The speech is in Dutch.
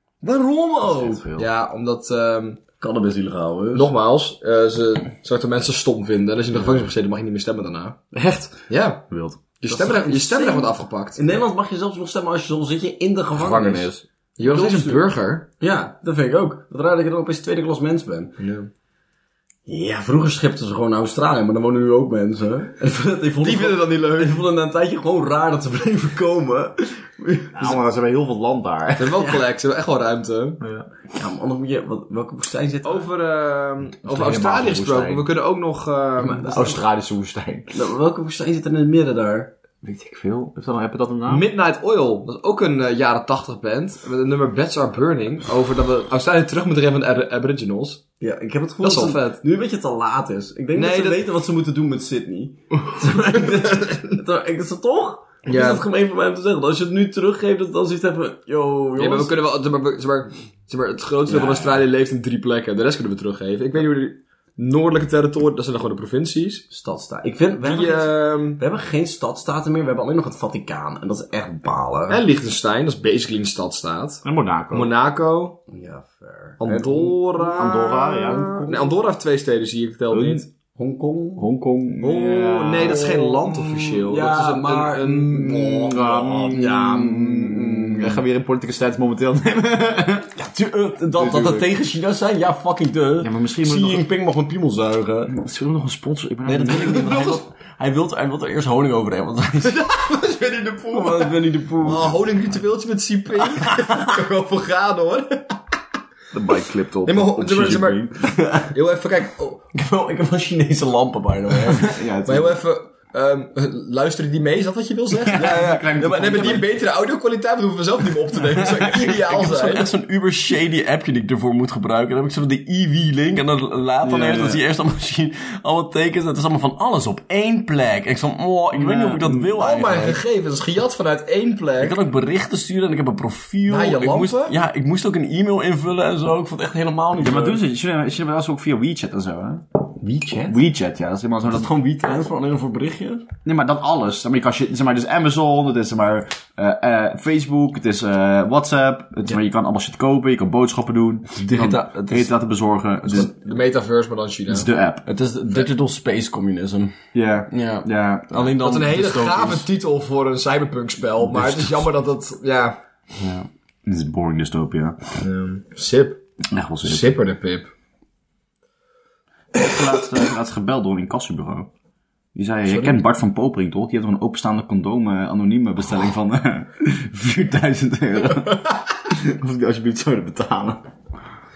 Waarom Echt ook? veel. Ja, omdat, ehm, Cannabis illegaal, hè? nogmaals, eh, ze zwarte mensen stom vinden. En als je in de gevangenis hebt gezeten, mag je niet meer stemmen daarna. Echt? Ja, Wild. je is stemrecht, toch je stemrecht insane? wordt afgepakt. In Nederland mag je zelfs nog stemmen als je zo zit je in de gevangenis. Je bent nog steeds een Klopt. burger. Ja, dat vind ik ook. Wat raar dat je dan opeens tweede klas mens bent. Ja, vroeger schipten ze gewoon naar Australië, maar dan wonen nu ook mensen. En ik vond het- ik vond het gewoon- dat niet leuk. ik vond het na een tijdje gewoon raar dat ze bleven komen. Nou, maar ze hebben heel veel land daar. Ze hebben wel plek, ze hebben echt wel ruimte. Ja, maar anders moet je... Wat, welke woestijn zit Over, ehm, over helemaal Australië geen gesproken, woestijn. we kunnen ook nog... ehm, De Australische woestijn. Nou, welke woestijn zit er in het midden daar? Weet ik veel. Heb je dat, heb je dat een naam? Midnight Oil, dat is ook een eh, jaren 80 band. Met het nummer Beds Are Burning. Over dat we Australië terug moeten rennen van de Ab- Aboriginals. Ja, ik heb het gevoel Dat is wel ze vet. nu een beetje te laat is. Ik denk Nee, dat ze dat- weten wat ze moeten doen met Sydney. ik dat ze toch? Ja. Is dat gemeen van mij om te zeggen? Als je het nu teruggeeft, dat dan zoiets hebben... Yo, Ja, maar we jongens. kunnen wel... Zeg maar, zeg maar, zeg maar, het grootste deel van Australië leeft in drie plekken. De rest kunnen we teruggeven. Ik weet niet hoe die noordelijke territoria... Dat zijn dan gewoon de provincies. Stadstaat. Ik vind... We, Die, hebben geen, ehm, we hebben geen stadstaten meer. We hebben alleen nog het Vaticaan. En dat is echt balen. en Liechtenstein, dat is basically een stadstaat. In Monaco. Monaco, Ja, fair. Andorra... Andorra, ja. Nee, Andorra heeft twee steden, zie ik. Ik tel Een- niet. Hongkong? Hongkong. Oh, Ja. nee, dat is geen land officieel. Mm, Ja, dat is een, maar- oh, Een, een- Ja, mm, ja, mm, we gaan weer in politieke status momenteel nemen. Ja, tu- eh, dat, dat het Natuurlijk. tegen China zijn? Ja, fucking de. Ja, maar misschien Xi moet nog- Jinping mag mijn piemel zuigen. Misschien nog een sponsor. Ik ben Nee, dat wil ik niet. want Hij wil, hij, wil, hij wil er eerst honing overheen. Want hij is... Winnie de Pooh. Want ik ben niet de poel. Oh, honingritueeltje met Xi Jinping. kan wel voor gaan hoor. de bike clipt op. Nee, maar ho- op zeg maar- Xi zeg maar- Jinping. Heel even, kijk. oh, Ik heb wel- ik heb wel Chinese lampen bij me. Ja, het maar heel even. ehm, luisteren die mee? Is dat wat je wil zeggen? Ja, ja. klein Ja, maar dan hebben die een betere audio-kwaliteit, want dan hoeven we zelf niet meer op te nemen. Dat zou ideaal Ik heb zo'n- zijn. echt zo'n uber shady appje die ik ervoor moet gebruiken. Dan heb ik zo van de EV-link en dan laat dan Ja, eerst, ja. dan zie je eerst allemaal zien, allemaal tekens. En het is allemaal van alles op één plek. En ik zo, oh, ik weet niet of ik dat wil Al Oh, mijn eigenlijk. gegevens is gejat vanuit één Ik plek. kan ook berichten sturen en ik heb een profiel. Naar je ik moest, lampen? ja, ik moest ook een e-mail invullen en zo. Ik vond het echt helemaal niet Ja, maar leuk. doen ze, ze doen- ze doen wel eens ook via WeChat en zo, hè? WeChat? WeChat, ja, dat is helemaal zo. Dat is Dat, gewoon WeTransfer alleen voor berichtjes? nee, maar dat alles. Zeg maar, je kan shit, zeg maar, het is Amazon, het is zeg maar, eh, eh, Facebook, het is eh, WhatsApp. Het, is maar, je kan allemaal shit kopen, je kan boodschappen doen. je digita- kan het eten is- laten bezorgen. Het is, De metaverse, maar dan China. het is de app. Het is Digital Space Communism. Ja. Ja. Ja. Alleen dan Dat is een hele dystopisch. gave titel voor een cyberpunk-spel, maar het is jammer dat het... Ja, Dit is boring dystopia. sip. Echt wel zin. Sipper de pip. Ik heb laatst, eh, laatst gebeld door een incassobureau. Die zei, je kent Bart van Popering toch? Die had een openstaande condoom eh, anonieme bestelling van eh, 4000 euro. of ik die alsjeblieft zouden betalen.